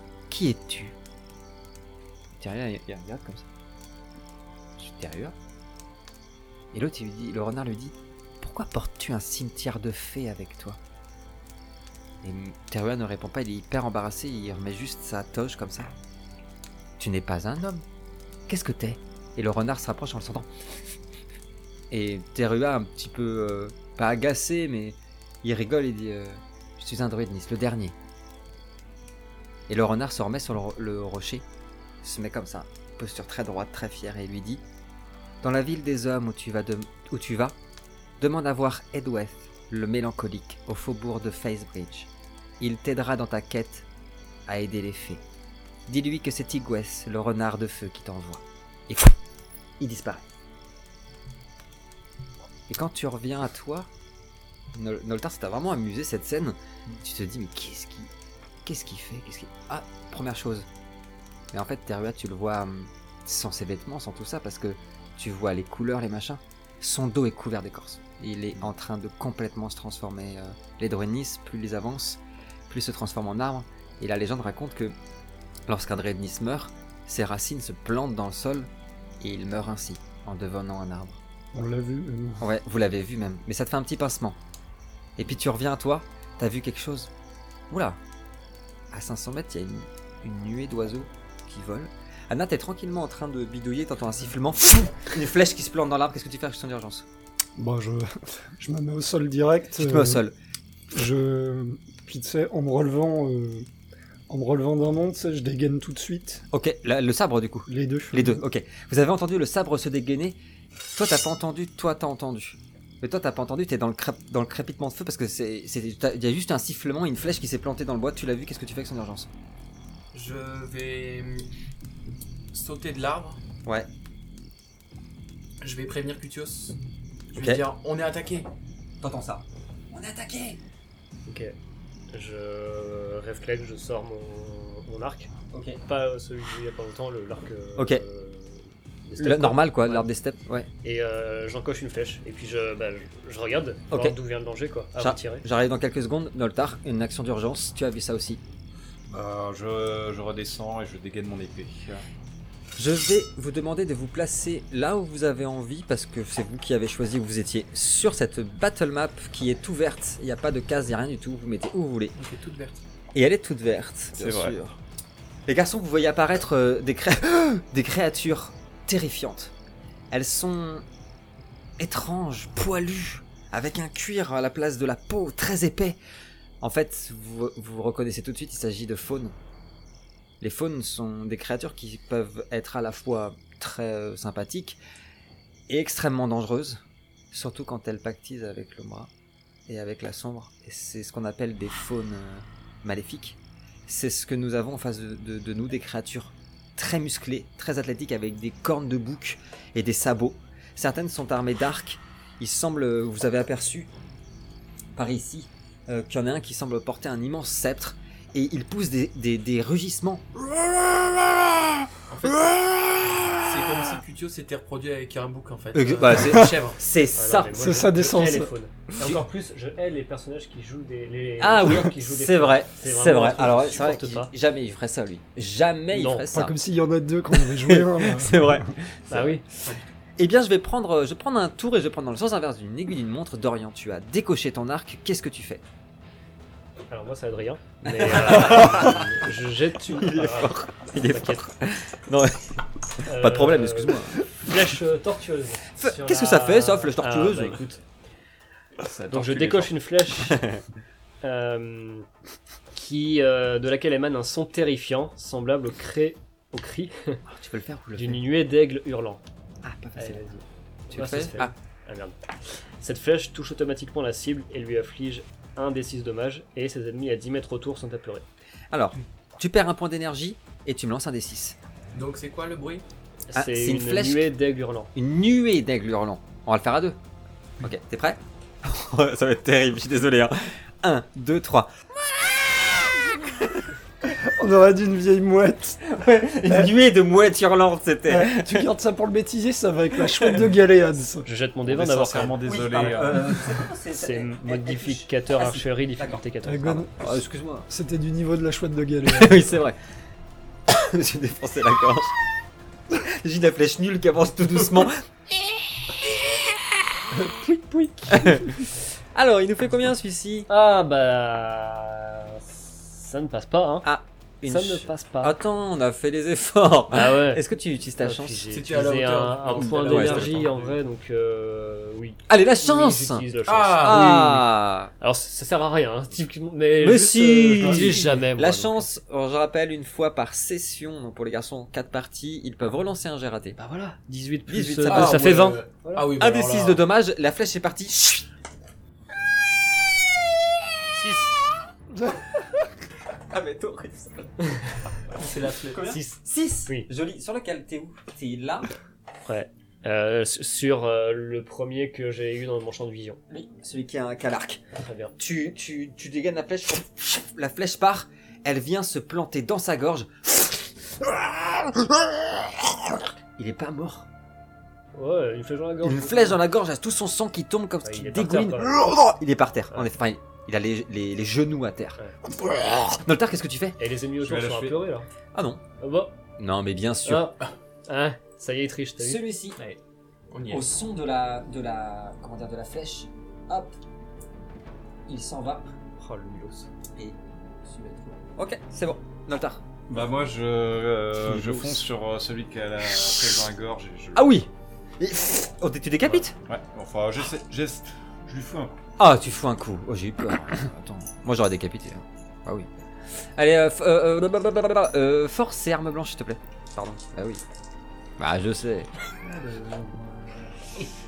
Qui es-tu Terua, il il regarde comme ça. Je suis Terua. Et l'autre, il lui dit- le renard lui dit Pourquoi portes-tu un cimetière de fées avec toi Et Terua ne répond pas, il est hyper embarrassé, il remet juste sa toge comme ça. Tu n'es pas un homme. Qu'est-ce que t'es Et le renard se rapproche en le sentant. Et Terua, un petit peu, euh, pas agacé, mais il rigole et dit euh, Je suis un druide Nice, le dernier. Et le renard se remet sur le, ro- le rocher, se met comme ça, posture très droite, très fière, et lui dit Dans la ville des hommes où tu vas, de- où tu vas demande à voir Edweth, le mélancolique, au faubourg de Facebridge. Il t'aidera dans ta quête à aider les fées. Dis-lui que c'est Igwes, le renard de feu, qui t'envoie. Et il disparaît. Et quand tu reviens à toi, Nol- Noltar, ça t'a vraiment amusé cette scène. Tu te dis, mais qu'est-ce qui. Qu'est-ce qu'il fait Qu'est-ce qu'il- Ah, première chose. Mais en fait, Terua, tu le vois hum, sans ses vêtements, sans tout ça, parce que tu vois les couleurs, les machins. Son dos est couvert d'écorce. Il est en train de complètement se transformer. euh, Les Drenis, plus ils avancent, plus ils se transforment en arbres. Et la légende raconte que lorsqu'un Drenis meurt, ses racines se plantent dans le sol et il meurt ainsi, en devenant un arbre. On l'a vu. euh, Ouais, vous l'avez vu même, mais ça te fait un petit pincement. Et puis tu reviens à toi, t'as vu quelque chose. Oula À 500 mètres, il y a une, une nuée d'oiseaux qui volent. Anna, t'es tranquillement en train de bidouiller, t'entends un sifflement, une flèche qui se plante dans l'arbre, qu'est-ce que tu fais à ton d'urgence bon, je, je me mets au sol direct. Tu te mets euh, au sol. Je, puis tu sais, en me relevant, euh, en me relevant d'un monde, tu sais, je dégaine tout de suite Ok, la- le sabre du coup. les deux. Les deux, ok. Vous avez entendu le sabre se dégainer. Toi, t'as pas entendu, toi, t'as entendu. Mais toi, t'as pas entendu, t'es dans, le crép- dans le crépitement de feu parce que c'est. c'est- t'as- Il y a juste un sifflement et une flèche qui s'est plantée dans le bois, tu l'as vu, qu'est-ce que tu fais avec son urgence Je vais hum, sauter de l'arbre. Ouais. Je vais prévenir Cutios. Je vais Ok. dire on est attaqué. T'entends ça On est attaqué Ok. Je réflexe, je sors mon, mon arc. Ok. Pas euh, celui d'il y a pas longtemps, le l'arc. euh, Ok. euh, des steppes, Le- normal quoi, Ouais. l'arbre des steppes, ouais. Et euh, j'encoche une flèche. Et puis je, bah, je, je regarde Ok. voir d'où vient le danger, quoi. Avant Ça- de tirer. J'arrive dans quelques secondes, Noltar, une action d'urgence, tu as vu ça aussi. Euh, je, je redescends et je dégaine mon épée. Je vais vous demander de vous placer là où vous avez envie, parce que c'est vous qui avez choisi où vous étiez, sur cette battle map qui est ouverte, il n'y a pas de case, il n'y a rien du tout, vous mettez où vous voulez. Donc est toute verte. Et elle est toute verte, C'est bien vrai. sûr. Les garçons, vous voyez apparaître euh, des, cré- des créatures terrifiantes. Elles sont étranges, poilues, avec un cuir à la place de la peau très épais. En fait, vous, vous reconnaissez tout de suite, il s'agit de faunes. Les faunes sont des créatures qui peuvent être à la fois très euh, sympathiques et extrêmement dangereuses, surtout quand elles pactisent avec le bras et avec la sombre. Et c'est ce qu'on appelle des faunes euh, maléfiques. C'est ce que nous avons en face de, de- de nous, des créatures très musclées, très athlétiques, avec des cornes de bouc et des sabots. Certaines sont armées d'arcs. Il semble, euh, vous avez aperçu par ici, euh, qu'il y en a un qui semble porter un immense sceptre et il pousse des, des- des rugissements. En fait, c'est comme si Cutios s'était reproduit avec un bouc en fait. Ah Ex- Euh, bah, avec c'est- une chèvre. C'est Voilà, ça mais moi, c'est je- ça, je descend, hais les ça. faunes. Et encore plus, je hais les personnages qui jouent des. Les, Ah les oui, joueurs qui jouent des c'est faunes. vrai, vraiment c'est vrai. un truc Alors que je c'est vrai supporte qu'il- pas. jamais il ferait ça lui. Jamais Non, il ferait Pas ça. comme s'il y en a deux quand on avait joué hein. un. là. C'est vrai. Ah oui. Eh bien, je vais prendre, euh, je vais prendre un tour et je vais prendre dans le sens inverse d'une aiguille d'une montre. Dorian, tu as décoché ton arc. Qu'est-ce que tu fais Alors moi c'est Adrien, mais euh, je jette une. Il est Ah, fort. Il est t'inquiète. fort. Non, Euh, pas de problème, excuse-moi. Flèche euh, tortueuse. Fe- sur qu'est-ce que la- ça fait, ça, flèche tortueuse Ah, bah, écoute, Ça donc je tortue les décoche une flèche euh, qui, euh, de laquelle émane un son terrifiant, semblable au, cré... au cri Ah, tu peux le faire ou je le d'une fais nuée d'aigles hurlant. Ah, pas Allez, facile. vas-y. tu Ah, le ça fais se fait. Ah, Ah merde. Cette flèche touche automatiquement la cible et lui afflige un des six dommages, et ses ennemis à 10 mètres autour sont apeurés. alors, tu perds un point d'énergie et tu me lances un des 6. Donc c'est quoi le bruit Ah, c'est c'est une, une flèche qui- nuée d'aigles hurlant. Une nuée d'aigles hurlants. On va le faire à deux. Ok, t'es prêt Ça hein. va être terrible, je suis désolé. 1, 2, 3. On aurait dit une vieille mouette. Ouais, une nuée de mouettes hurlantes, c'était. Ouais, tu gardes ça pour le bêtisier, ça va avec la chouette de Galéade. ça. Je jette mon On est dévin d'avoir ça. sincèrement désolé. pardon, euh, euh, c'est quoi, c'est- Eh, C'est elle- elle- modificateur Ah, si, archerie, d'accord. difficulté 14. Dragon, Oh, excuse-moi. C'était du niveau de la chouette de Galéade. oui, c'est vrai. J'ai défoncé la gorge. J'ai la flèche nulle qui avance tout doucement. pouic, pouic. Alors, il nous fait combien celui-ci Ah bah. Ça ne passe pas, hein. Une Ça ch- ne passe pas. Attends, on a fait les efforts. Ah ouais. Est-ce que tu utilises ta Ah, puis chance J'ai C'était à la utilisé hauteur un, du un coup. point Ouais, c'était d'énergie à la en hauteur. vrai, donc euh, oui. Allez, Ah, la Oui, chance j'utilise la chance. Ah, Ah Alors ça, ça sert à rien, hein, typiquement. Mais, Mais juste, si euh, je l'utilise jamais. moi, La donc. chance, euh, je rappelle, une fois par session, donc pour les garçons, 4 parties, ils peuvent relancer un jet raté. Bah voilà, 18 plus. 18, euh, ça deux, passe. ça ouais, fait 20. euh, Ah oui, bah Un des alors 6 là- de dommage, la flèche est partie. Chut 6. Ah mais toi, C'est la flèche. 6. 6 Oui. Joli, sur lequel t'es où T'es là Euh, s- sur euh, le premier que j'ai eu dans mon champ de vision. Oui, celui qui a un calarc. Très bien. Tu, tu, tu dégaines la flèche, la flèche part, elle vient se planter dans sa gorge. Il est pas mort. Ouais, une flèche dans la gorge. Une flèche dans la gorge, à tout son sang qui tombe comme ce Ouais, qui il est par dégouline. terre, Il est par terre. En effet, enfin, il- il a les, les- les genoux à terre. Noltar, qu'est-ce que tu fais Et les ennemis Je vais autour sont à l'achever. pleurer là. Ah non. Ah bah. Non, mais bien sûr. Ah. Ah, ça y est, il triche, t'as vu Celui-ci, On y au est. son de la, de la, comment dire, de la flèche, hop, il s'en va. Oh le nulos. Ok, c'est bon. Noltar. Bah moi je, euh, Qui je est fonce douce. sur euh, celui qui a la flèche dans la gorge et je... Ah oui Et- Oh, tu décapites Ouais, enfin j'essaie, j'essaie- je lui fous un coup. Ah, tu fous un coup. Oh, j'ai eu peur. Attends, moi j'aurais décapité. hein. Ah oui. Allez, euh, f- euh, euh, blablabla, euh, force et arme blanche, s'il te plaît. Pardon. Ah oui. Bah, je sais.